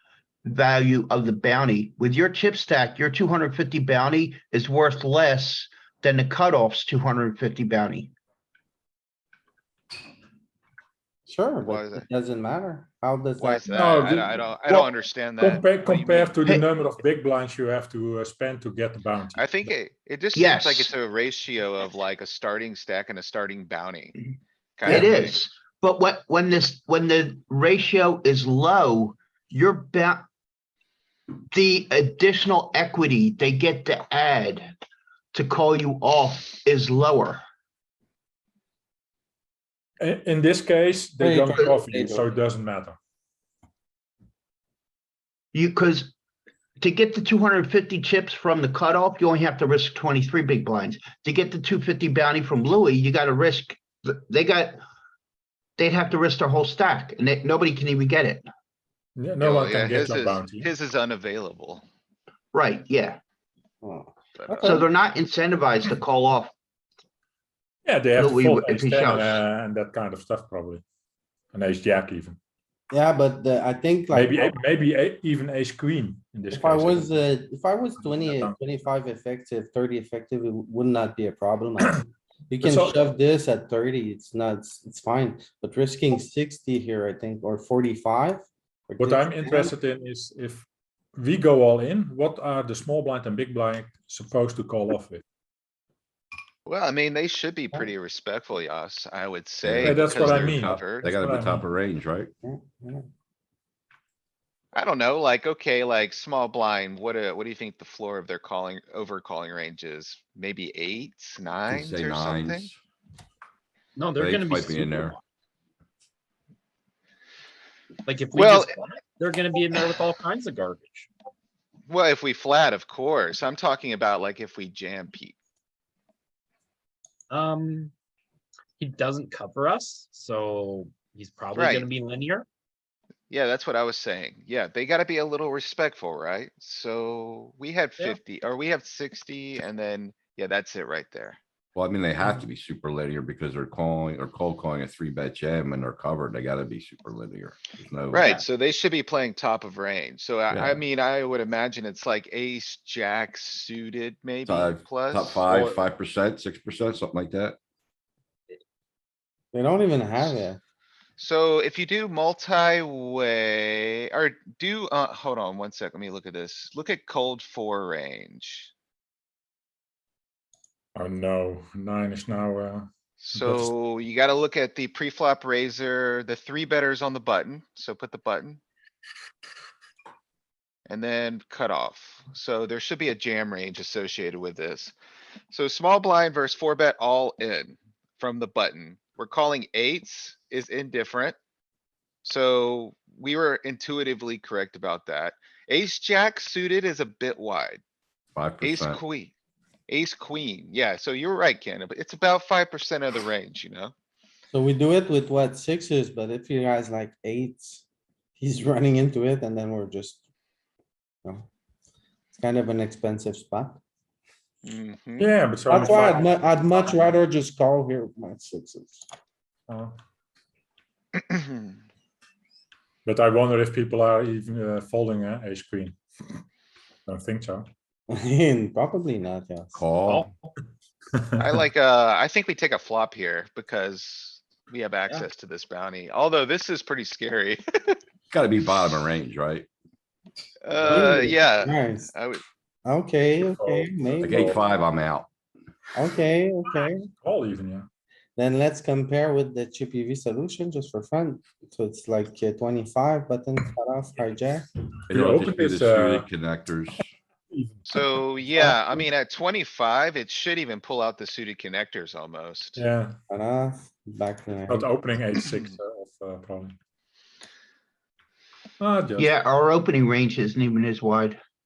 value of the bounty. With your chip stack, your two hundred fifty bounty is worth less than the cutoff's two hundred fifty bounty. Sure, Why is but that? it doesn't matter. How does Why is that? that? No, I the- don't- I don't, I well, don't understand that. Compare, what you mean. compared to the Hey. number of big blinds you have to uh, spend to get the bounty. I think it, it just seems like Yes. it's a ratio of like a starting stack and a starting bounty. Mm-hmm. kind It of thing. is, but what, when this, when the ratio is low, you're bound. The additional equity they get to add to call you off is lower. In, in this case, they They don't don't- cover they you, so don't. it doesn't matter. You, cause to get the two hundred and fifty chips from the cutoff, you only have to risk twenty-three big blinds. To get the two fifty bounty from Louis, you gotta risk, th- they got. They'd have to risk their whole stack and they- nobody can even get it. No Yeah, no one well, can yeah, get his your is- bounty. His is unavailable. Right, yeah. Oh, but, Okay. uh, So they're not incentivized to call off. Yeah, they have No, to we fold would- ace if he ten shoves. uh, and that kind of stuff probably. An ace jack even, Yeah, but the- I think like, maybe, a- maybe a- even ace queen in this if case. I think. was, uh, if I was 20, Yeah. 25 effective, thirty effective, it would not be a problem. I think. You can So- shove this at thirty, it's not, it's- it's fine, but risking sixty here, I think, or forty-five. or What I'm 51. interested in is if we go all in, what are the small blind and big blind supposed to call off with? Well, I mean, they should be pretty respectful, Yas, I would say. Yeah, that's because what I they're mean. Top- covered. They gotta what be I top of range, right? Yeah, yeah. I don't know, like, okay, like small blind, what, uh, what do you think the floor of their calling, over calling range is? Maybe eights, Could nines say or something? nines. No, they're They gonna be might be in super there. wide. Like if we Well, just, they're gonna be in there with all kinds of garbage. Well, if we flat, of course. I'm talking about like if we jam peak. Um, he doesn't cover us, so he's probably Right. gonna be linear. Yeah, that's what I was saying. Yeah, they gotta be a little respectful, right? So we had Yeah. fifty, or we have sixty, and then, yeah, that's it right there. Well, I mean, they have to be super linear because they're calling or cold calling a three bet jam and they're covered. They gotta be super linear. There's no. Right, so they should be playing top of range. So I, I Yeah. mean, I would imagine it's like ace, jack suited maybe Five- plus. Top or- five, five percent, six percent, something like that. They don't even have it. So if you do multi-way or do, uh, hold on one sec, let me look at this. Look at cold four range. Oh no, nine is now, uh, That's- So you gotta look at the pre-flop razor, the three betters on the button, so put the button. And then cut off. So there should be a jam range associated with this. So small blind versus four bet all in from the button. We're calling eights is indifferent. So we were intuitively correct about that. Ace jack suited is a bit wide. Five Ace percent. queen, ace queen, yeah, so you're right, Ken, but it's about five percent of the range, you know? So we do it with what sixes, but if you guys like eights, he's running into it and then we're just. you know, It's kind of an expensive spot. Mhm. yeah, but so. That's why I'd mu- I'd much rather just call here with my sixes. But I wonder if people are even uh, folding uh, ace queen. Don't think so. And probably not, yes. Call. Oh. I like, uh, I think we take a flop here because we have access to this bounty, although this is pretty scary. Gotta be bottom of range, right? Uh, Ooh. yeah, Nice. I would, Okay, okay, Like maybe. eight, five, I'm out. Okay, okay. All even, yeah. Then let's compare with the chippy V solution just for fun. So it's like uh, twenty-five button cutoff hijack. You It'll open just be the this, uh, suited connectors. so, yeah, I mean, at twenty-five, it should even pull out the suited connectors almost. Yeah, Cutoff, back there. not opening eight, six uh, of, uh, probably. Ah, just. Yeah, our opening range isn't even as wide.